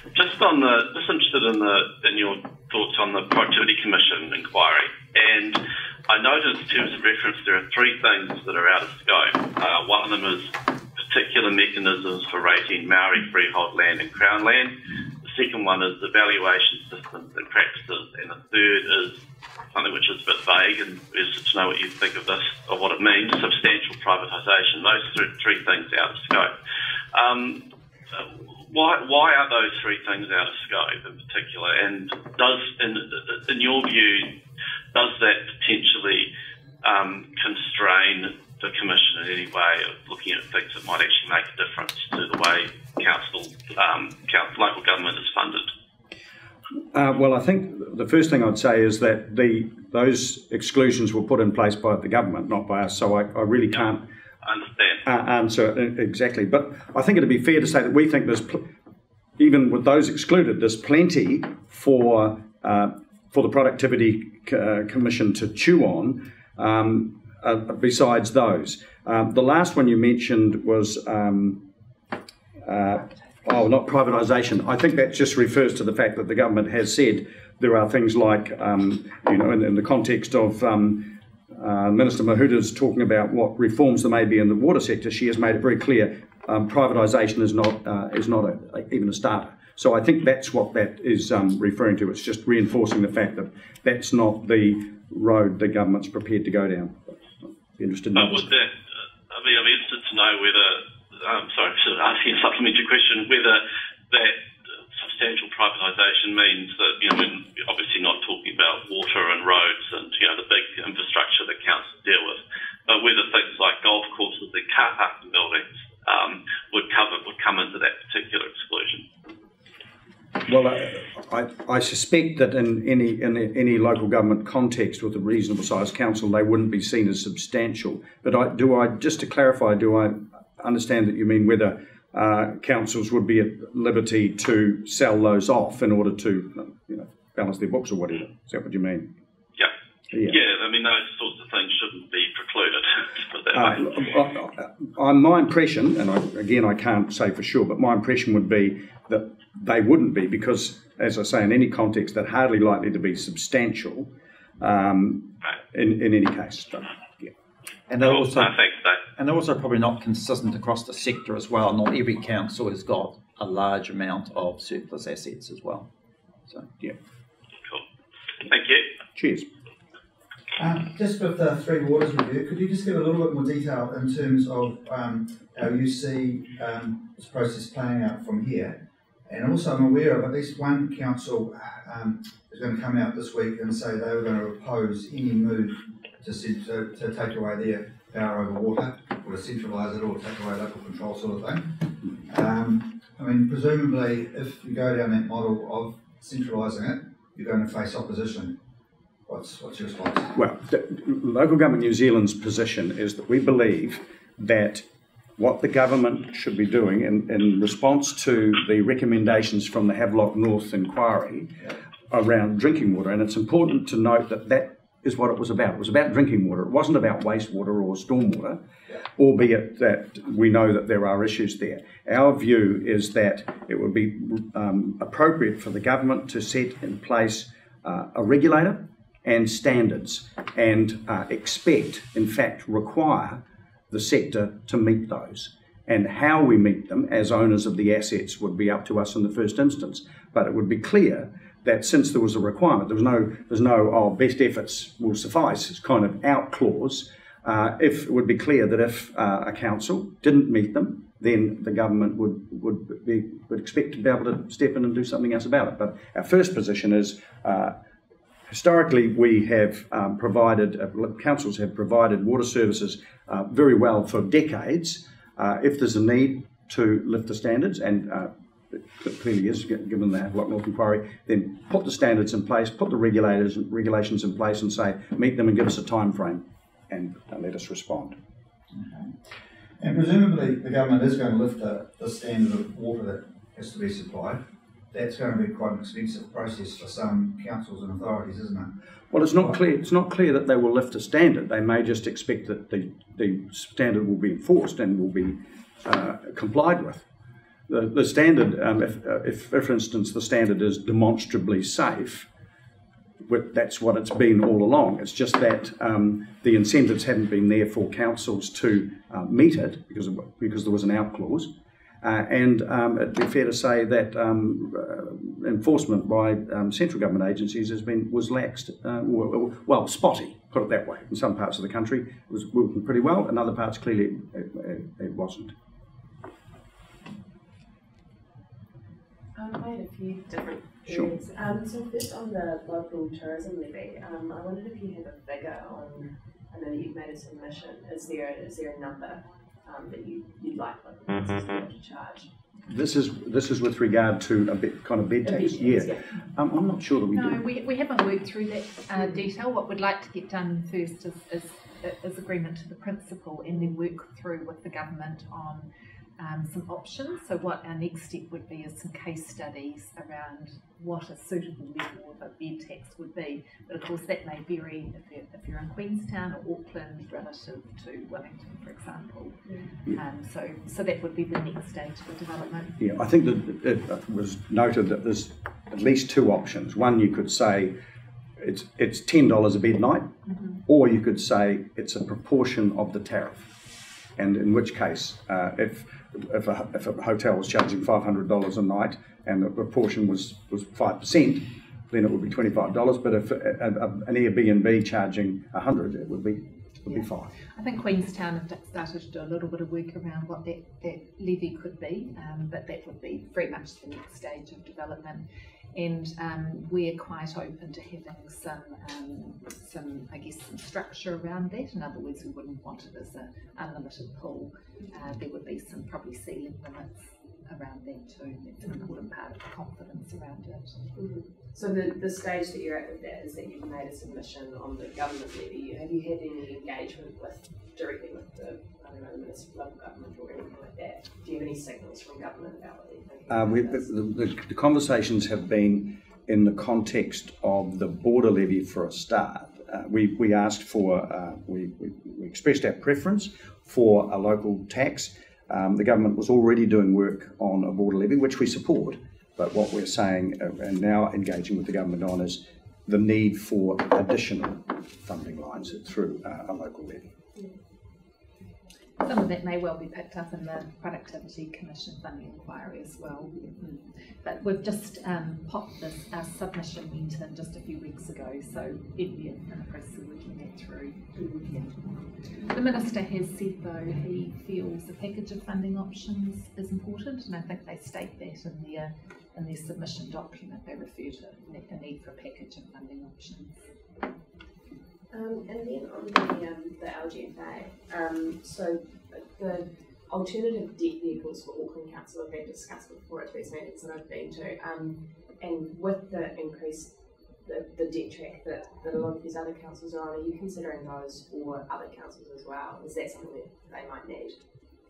Just on the, just interested in the in your thoughts on the Productivity Commission inquiry. And I noticed in terms of reference, there are three things that are out of scope. Uh, one of them is particular mechanisms for rating Maori freehold land and Crown land. The second one is evaluation systems and practices, and the third is something which is a bit vague and is to know what you think of this or what it means, substantial privatisation. Those three, three things out of scope. Um, why, why are those three things out of scope in particular? And does, in, in your view, does that potentially um, constrain the commission in any way of looking at things that might actually make a difference to the way council, um, council local government is funded? Uh, well, I think the first thing I'd say is that the those exclusions were put in place by the government, not by us. So I, I really can't understand. uh, answer exactly. But I think it'd be fair to say that we think there's, pl- even with those excluded, there's plenty for uh, for the productivity uh, commission to chew on. Um, uh, besides those, um, the last one you mentioned was. Um, uh, Oh, not privatisation. I think that just refers to the fact that the government has said there are things like, um, you know, in, in, the context of um, uh, Minister Mahuta's talking about what reforms there may be in the water sector, she has made it very clear um, privatisation is not uh, is not a, a, even a starter. So I think that's what that is um, referring to. It's just reinforcing the fact that that's not the road the government's prepared to go down. Interested in uh, would that, uh, I mean, I'm interested to know whether um, sorry, of asking a supplementary question, whether that substantial privatisation means that, you know, we're obviously not talking about water and roads and, you know, the big infrastructure that councils deal with, but whether things like golf courses and car buildings um, would cover would come into that particular exclusion. Well, I, I, suspect that in any in any local government context with a reasonable sized council, they wouldn't be seen as substantial. But I, do I just to clarify, do I understand that you mean whether uh, councils would be at liberty to sell those off in order to, you know, balance their books or whatever. Is that what you mean? Yeah. Yeah. yeah I mean, those sorts of things shouldn't be precluded. uh, uh, my impression, and I, again, I can't say for sure, but my impression would be that they wouldn't be because, as I say, in any context, they're hardly likely to be substantial um, in, in any case. So. And they're also, no, thanks, and they're also probably not consistent across the sector as well. Not every council has got a large amount of surplus assets as well. So, yeah. Cool. Thank you. Cheers. Um, just with the Three Waters review, could you just give a little bit more detail in terms of um, how you see um, this process playing out from here? And also, I'm aware of at least one council um, is going to come out this week and say they were going to oppose any move to, to, to take away their power over water, or to centralise it, or take away local control sort of thing. Um, I mean, presumably, if you go down that model of centralising it, you're going to face opposition. What's, what's your response? Well, Local Government New Zealand's position is that we believe that what the government should be doing in, in response to the recommendations from the Havelock North inquiry. Around drinking water, and it's important to note that that is what it was about. It was about drinking water. It wasn't about wastewater or stormwater, albeit that we know that there are issues there. Our view is that it would be um, appropriate for the government to set in place uh, a regulator and standards and uh, expect, in fact, require the sector to meet those. And how we meet them as owners of the assets would be up to us in the first instance. But it would be clear that since there was a requirement, there was no, there's no, oh, best efforts will suffice, it's kind of out clause. Uh, if it would be clear that if uh, a council didn't meet them, then the government would would be would expect to be able to step in and do something else about it. But our first position is. Uh, historically, we have um, provided, uh, councils have provided water services uh, very well for decades. Uh, if there's a need to lift the standards, and clearly is, given the Havelock North inquiry, then put the standards in place, put the regulators and regulations in place, and say meet them and give us a time frame, and let us respond. Okay. And presumably, the government is going to lift the, the standard of water that has to be supplied that's going to be quite an expensive process for some councils and authorities, isn't it? Well, it's not clear. It's not clear that they will lift a standard. They may just expect that the, the standard will be enforced and will be uh, complied with. The, the standard, um, if, uh, if, if, for instance, the standard is demonstrably safe, that's what it's been all along. It's just that um, the incentives haven't been there for councils to uh, meet it because of, because there was an out clause. Uh, and um, it'd be fair to say that um, uh, enforcement by um, central government agencies has been was laxed, uh, well, well, spotty, put it that way. In some parts of the country, it was working pretty well. In other parts, clearly, it, it, it wasn't. Um, I had a few different things. Sure. Um, so first on the local tourism levy, um, I wondered if you have a figure on. I know that you've made a submission. Is there is there a number um, that you you'd like local councils to to charge? This is this is with regard to a bit kind of bed tax. bed Yeah, tax, um, I'm not sure that we No, do. we, we haven't worked through that uh, detail. What we'd like to get done first is, is, is agreement to the principle and then work through with the government on um, some options. So what our next step would be is some case studies around what a suitable level of a bed tax would be. But of course that may vary if you're, if you're in Queenstown or Auckland relative to Wellington, for example. Um, so, so that would be the next stage of the development. Yeah, I think that it was noted that there's at least two options. One, you could say it's it's ten dollars a bed night, or you could say it's a proportion of the tariff. And in which case, uh, if if a, if a hotel was charging five hundred dollars a night and the proportion was was five percent, then it would be twenty five dollars. But if a, a, an Airbnb charging a hundred, it would be would be Yeah. five. I think Queenstown have started to do a little bit of work around what that, that levy could be, um, but that would be very much the next stage of development. And um, we're quite open to having some, um, some, I guess, some structure around that. In other words, we wouldn't want it as an unlimited pool. Uh, there would be some probably ceiling limits around that too. It's an important part of the confidence around it. Mhm. So the, the stage that you're at with that is that you've made a submission on the government levy. Have you had any engagement with directly with the I don't know municipal local government or anything like that? Do you have any signals from government about what they're thinking? Uh, we, the, the, the conversations have been in the context of the border levy for a start. Uh, we, we asked for, uh, we, we, we expressed our preference for a local tax. Um, the government was already doing work on a border levy, which we support. But what we're saying uh, and now engaging with the government on is the need for additional funding lines through uh, a local levy. Some of that may well be picked up in the Productivity Commission funding inquiry as well. Mm. But we've just um, popped this, our submission went in just a few weeks ago, so everybody in the press are working that through. Yeah. The Minister has said though he feels a package of funding options is important and I think they state that in their, in their submission document. They refer to the need for a package of funding options. Um, and then on the, um, the LGFA, um, so the alternative debt vehicles for Auckland Council have been discussed before at these meetings that I've been to. Um, and with the increase, the, the debt track that, that a lot of these other councils are on, are you considering those for other councils as well? Is that something that they might need?